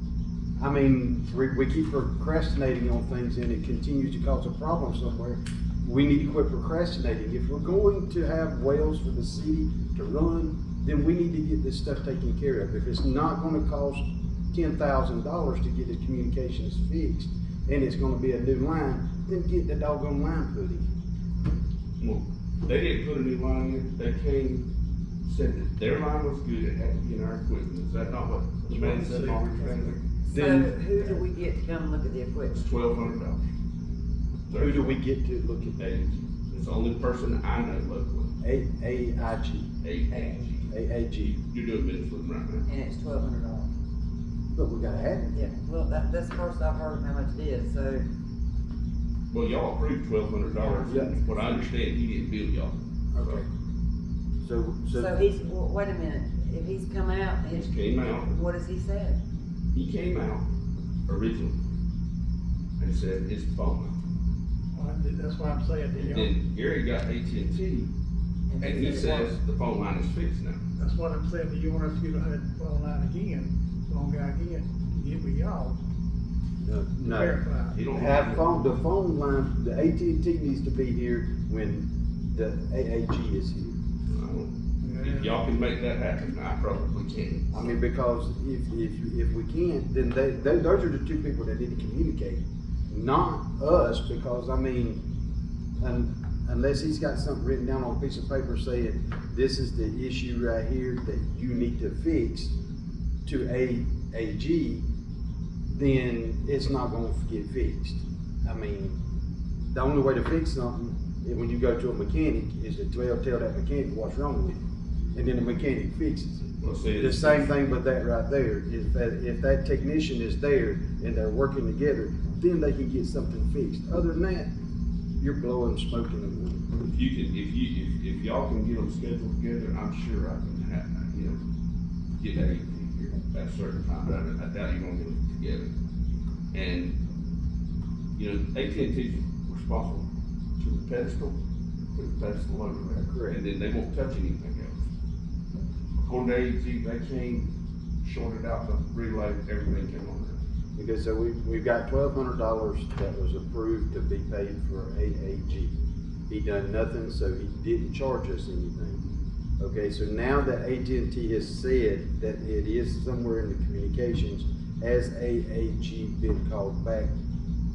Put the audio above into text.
I mean, we, we keep procrastinating on things and it continues to cause a problem somewhere. We need to quit procrastinating. If we're going to have wells for the city to run, then we need to get this stuff taken care of. If it's not gonna cost ten thousand dollars to get the communications fixed and it's gonna be a new line, then get the doggone line put in. Well, they didn't put a new line in, they came, said that their line was good, it had to be in our equipment, is that not what the man said, Marvin Van? So Then- who do we get to come look at the equipment? It's twelve hundred dollars. Who do we get to look at? Eight, it's the only person I know locally, A, AIG, eight, AAG. you're doing business with them right now. And it's twelve hundred dollars. But we gotta have it. Yeah, well, that, that's the first I've heard how much it is, so, Well, y'all approved twelve hundred dollars, Yeah. what I understand, he didn't bill y'all. Okay. So, so he's, well, wait a minute, if he's come out, he's. He's came out. What has he said? He came out originally and said it's the phone line. I- That's why I'm saying to And you, then Gary got AT&T and he said it says the phone line is fixed now. that's what I'm saying to you, want us to get ahead and phone line again, phone guy again, get with y'all, no, to no. verify. He don't. Have phone, the phone line, the AT&T needs to be here when the AAG is here. I don't- If Uh, y'all can make that happen, I probably can. I mean, because if, if, if we can't, then they, they, those are the two people that need to communicate, not us, because I mean, un unless he's got something written down on a piece of paper saying, this is the issue right here that you need to fix to A, AG, then it's not gonna get fixed. I mean, the only way to fix something, is when you go to a mechanic, is to tell, tell that mechanic what's wrong with it, and then the mechanic fixes it. Well, see, The it's- same thing with that right there, if that, if that technician is there and they're working together, then they can get something fixed. Other than that, you're blowing smoke in the wind. If you can, if you, if, if y'all can get them scheduled together, I'm sure I can have, you know, get that evening here at a certain time, but I, I doubt you're gonna get them together. And, you know, AT&T's responsible to the pedestal, put the pedestal over there. Correct. And then they won't touch anything else. According to AT&T, they came, shorted out the relay, everything came on there. Okay, so we, we've got twelve hundred dollars that was approved to be paid for AAG. He done nothing, so he didn't charge us anything. Okay, so now that AT&T has said that it is somewhere in the communications, has AAG been called back?